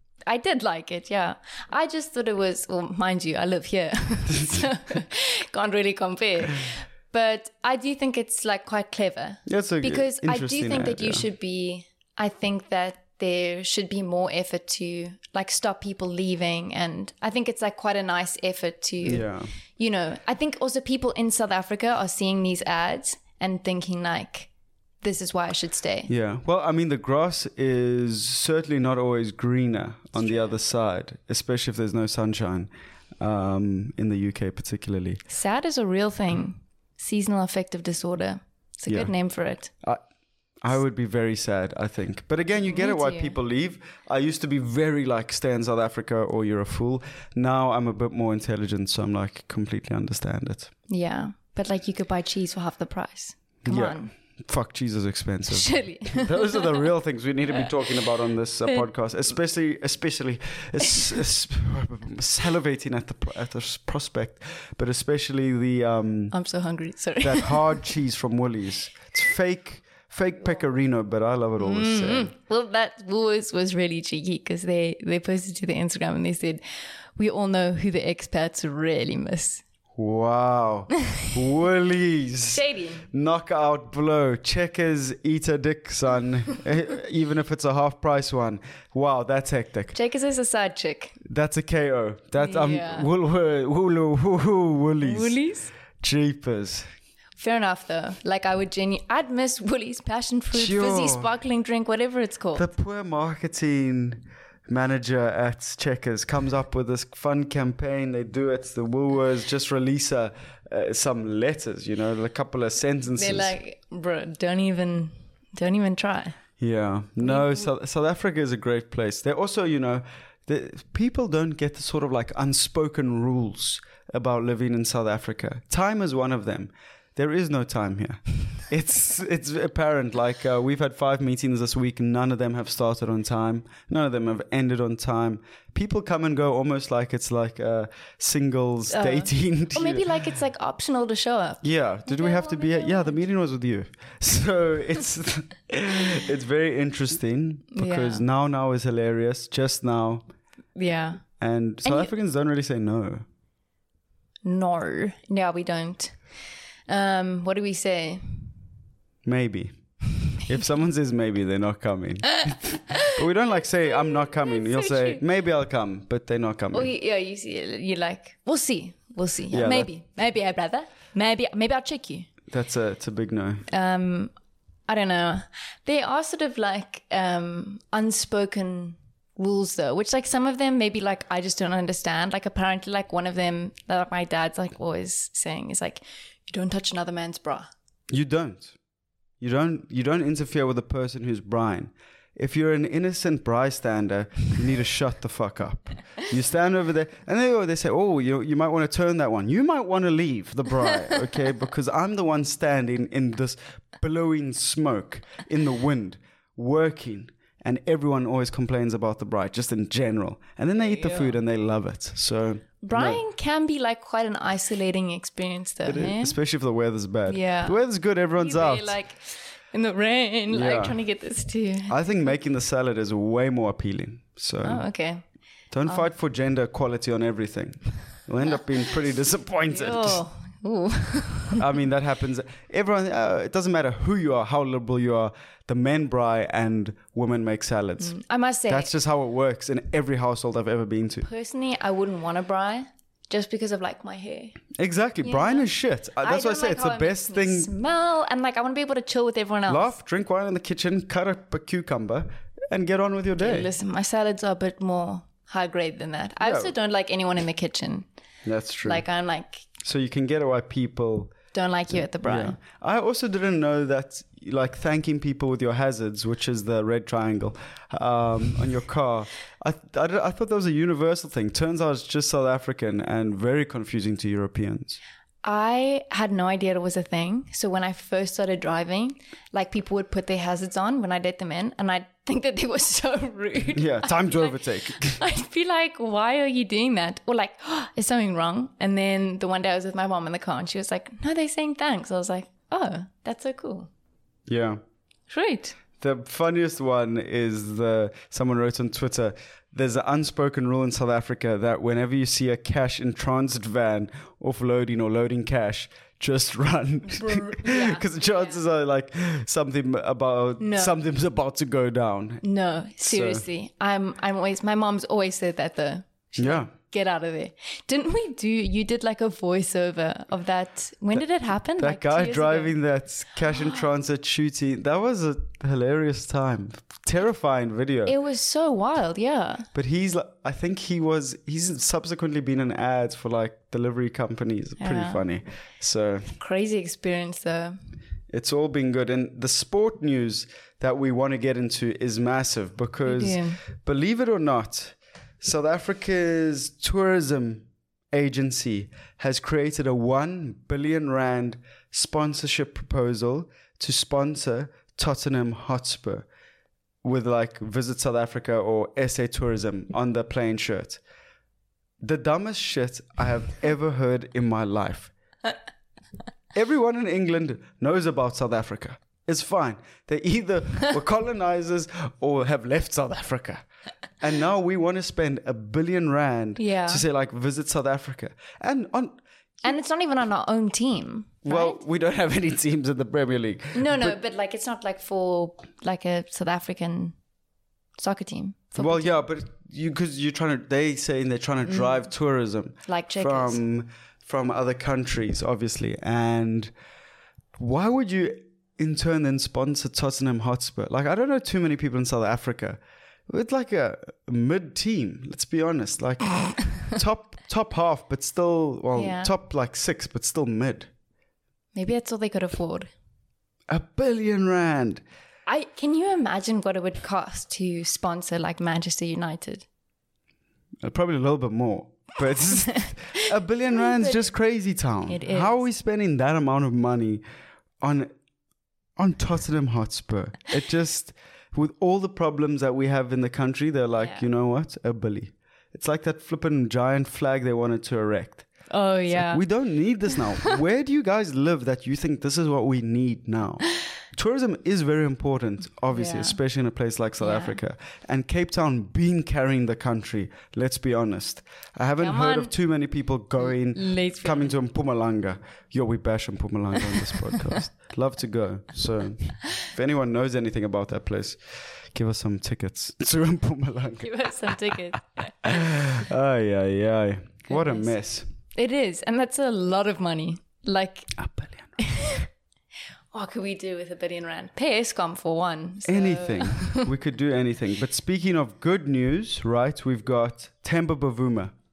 I did like it, yeah. I just thought it was, well, mind you, I live here, so can't really compare. But I do think it's like quite clever That's a because I do interesting think ad, that you yeah. should be. I think that there should be more effort to like stop people leaving, and I think it's like quite a nice effort to, Yeah. you know. I think also people in South Africa are seeing these ads and thinking like, this is why I should stay. Yeah. Well, I mean, the grass is certainly not always greener on the other side, especially if there's no sunshine um, in the UK, particularly. SAD is a real thing. Seasonal affective disorder. It's a Yeah. good name for it. I, I would be very sad, I think. But again, you get it Me why too. people leave. I used to be very like, stay in South Africa or you're a fool. Now I'm a bit more intelligent, so I'm like, completely understand it. Yeah. But like you could buy cheese for half the price. Come Yeah. on. Fuck, cheese is expensive. Surely. Those are the real things we need to be talking about on this uh, podcast, especially, especially, es- es- salivating at the pro- at the s- prospect, but especially the um, I'm so hungry. Sorry. that hard cheese from Woolies. It's fake, fake pecorino, but I love it all the same. Well, that Woolworths was really cheeky because they, they posted to the Instagram and they said, we all know who the expats really miss. Wow, Woolies. Shady. Knockout blow. Checkers, eat a dick, son. Eh, Even if it's a half price one. Wow, that's hectic. Jake is a side chick. That's a KO. That um, Yeah. wool, wool, wool, wool, wool, woolies. Woolies? Jeepers. Fair enough, though. Like, I would genuinely, I'd miss Woolies passion fruit, Sure. fizzy, sparkling drink, whatever it's called. The poor marketing manager at Checkers comes up with this fun campaign. They do it. The Woolworths just release uh, uh, some letters, you know, a couple of sentences. They're like, bro, don't even, don't even try. Yeah. No, South, South Africa is a great place. They also, you know, the, people don't get the sort of like unspoken rules about living in South Africa. Time is one of them. There is no time here. It's it's apparent. Like uh, we've had five meetings this week. None of them have started on time. None of them have ended on time. People come and go almost like it's like uh, singles dating. Uh, Or maybe like it's like optional to show up. Yeah. Did we have to be? At, yeah, the meeting was with you. So it's it's very interesting because Yeah. now now is hilarious. Just now, Yeah. and South you- Africans don't really say no. No. Yeah, we don't. Um, what do we say? Maybe. if someone says maybe, they're not coming. but we don't like say I'm not coming. You'll so say true. maybe I'll come, but they're not coming. Well, you, Oh, yeah, you see, you like, we'll see, we'll see. that- maybe, maybe I'd rather. Maybe, maybe I'll check you. That's a it's a big no. um i don't know there are sort of like um unspoken rules though which like some of them maybe like i just don't understand like apparently like one of them that my dad's like always saying is like you don't touch another man's bra You don't. You don't you don't interfere with a person who's Brian. If you're an innocent bystander, you need to shut the fuck up. You stand over there and they go, they say, Oh, you you might want to turn that one. You might want to leave the bride, okay? Because I'm the one standing in this blowing smoke in the wind, working. And everyone always complains about the bride, just in general. And then they eat the food and they love it. So brian can be like quite an isolating experience though eh? especially if the weather's bad. Yeah. If the weather's good, everyone's They're, out. like in the rain Yeah. like trying to get this too I think making the salad is way more appealing. So oh okay don't fight for gender equality on everything. You'll end up being pretty disappointed. oh Ooh. I mean, that happens. Everyone, uh, it doesn't matter who you are, how liberal you are, the men bry and women make salads. i must say That's just how it works in every household I've ever been to. personally i wouldn't want a bra just because of like my hair Exactly. Brian is shit. Uh, that's why I don't say. like it's how the it makes best me thing. Smell and like I want to be able to chill with everyone else. Laugh, drink wine in the kitchen, cut up a cucumber, and get on with your day. Listen, my salads are a bit more high grade than that. I also don't like anyone in the kitchen. That's true. Like I'm like so you can get why people don't like you at the bar. Yeah. I also didn't know that, like, thanking people with your hazards, which is the red triangle um, on your car, I, I, d- I thought that was a universal thing. Turns out it's just South African and very confusing to Europeans. I had no idea it was a thing. So when I first started driving, like people would put their hazards on when I let them in, and I think that they were so rude. Yeah, time to overtake. I'd be like, why are you doing that? Or like, oh, is something wrong? And then the one day I was with my mom in the car and she was like, no, they're saying thanks. I was like, oh, that's so cool. yeah. Great. The funniest one is the someone wrote on Twitter. There's an unspoken rule in South Africa that whenever you see a cash in transit van offloading or loading cash, just run because the chances are like something about No. something's about to go down. No, seriously. I'm I'm always my mom's always said that though. Yeah, Get out of there. Didn't we do you did like a voiceover of that when did it happen? that Like two guy years ago? driving that cash in transit shooting that was a hilarious time, terrifying video. It was so wild, yeah. But he's like, I think he was, he's subsequently been in ads for like delivery companies. Pretty Yeah. funny. So Crazy experience though. it's all been good. And the sport news that we want to get into is massive because Yeah. believe it or not, South Africa's tourism agency has created a 1 billion rand sponsorship proposal to sponsor Tottenham Hotspur with like Visit South Africa or SA Tourism on the plain shirt. The dumbest shit I have ever heard in my life. Everyone in England knows about South Africa. It's fine. They either were colonizers or have left South Africa. And now we want to spend a billion rand Yeah. to say like visit South Africa. And on And it's not even on our own team. well, we don't have any teams in the Premier League. No, no, but, like it's not like for like a South African soccer team. For Well, yeah, but you because you're trying to. They saying they're trying to drive tourism Like checkers. from from other countries, obviously. And why would you in turn then sponsor Tottenham Hotspur? Like, I don't know too many people in South Africa. It's like a mid team. Let's be honest, like top top half, but still well Yeah. top like six, but still mid. Maybe that's all they could afford. A billion rand. I can you imagine what it would cost to sponsor like Manchester United? Uh, Probably a little bit more. But a billion rand's just crazy town. It How are we spending that amount of money on on Tottenham Hotspur? It just with all the problems that we have in the country, they're like, Yeah. you know what? A billy. It's like that flippin' giant flag they wanted to erect. Oh yeah. We don't need this now. Where do you guys live that you think this is what we need now? tourism is very important, obviously, Yeah. especially in a place like South Yeah. Africa. And Cape Town been carrying the country. Let's be honest. I haven't Come heard on. of too many people going Let's be coming to Mpumalanga. Yo, we bash Mpumalanga on this podcast. Love to go. So, if anyone knows anything about that place, give us some tickets to Mpumalanga. Give us some tickets. Ay, ay, ay. What a Goodness. mess. It is, and that's a lot of money. Like, Apelena. what could we do with a billion rand? Pay ESCOM for one. so- Anything. we could do anything. But speaking of good news, right, we've got Temba Bavuma.